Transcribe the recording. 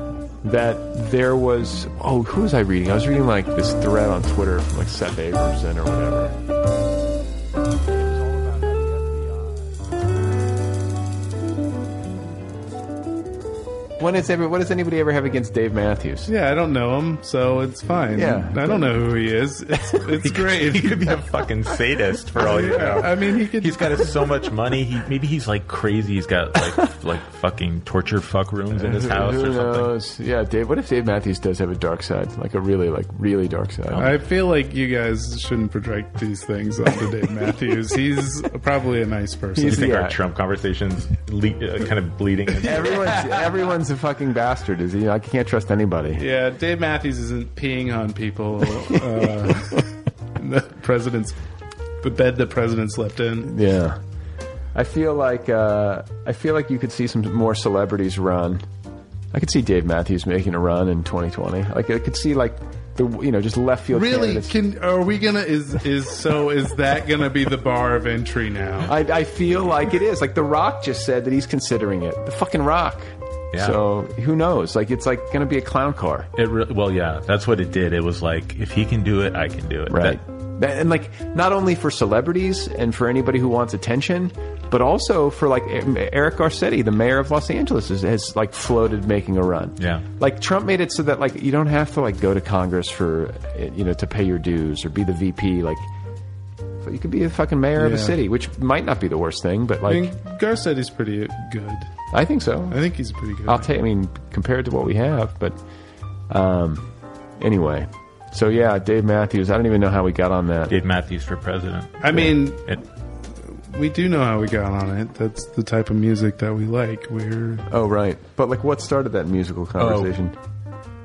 that there was oh who was I reading? I was reading like this thread on Twitter from like Seth Abramson or whatever. When is every, what does anybody ever have against Dave Matthews? Yeah, I don't know him, so it's fine. Yeah. I don't know who he is. It's, it's He great. could be a fucking sadist for all you know. I mean, he could. He's got so much money. He maybe he's like crazy. He's got like like fucking torture fuck rooms in his house Who or something. knows? Yeah, Dave. What if Dave Matthews does have a dark side, like a really, like really dark side? I feel like you guys shouldn't project these things onto Dave Matthews. He's probably a nice person. You think Yeah. our Trump conversations le- uh, kind of bleeding? everyone's everyone's a fucking bastard. Is he? I can't trust anybody. yeah, Dave Matthews isn't peeing on people. Uh, the president's the bed the president slept in. Yeah. I feel like uh, I feel like you could see some more celebrities run. I could see Dave Matthews making a run in 2020. Like I could see like the you know just left field. Really? candidates. Can are we gonna is is so is that gonna be the bar of entry now? I, I feel like it is. Like The Rock just said that he's considering it. The fucking Rock. Yeah. So who knows? Like it's like going to be a clown car. It re- well, yeah, that's what it did. It was like if he can do it, I can do it. Right. That- That- and like not only for celebrities and for anybody who wants attention, but also for like E- Eric Garcetti, the mayor of Los Angeles, is, has like floated making a run. Yeah. Like Trump made it so that like you don't have to like go to Congress for you know to pay your dues or be the VP. Like you could be the fucking mayor of a Yeah. city, which might not be the worst thing, but I like mean, Garcetti's pretty good. I think so. I think he's pretty good. I'll take. I mean, compared to what we have, but um, anyway. So yeah, Dave Matthews. I don't even know how we got on that. Dave Matthews for president. I mean, It, we do know how we got on it. That's the type of music that we like. We're Oh right, but like, what started that musical conversation?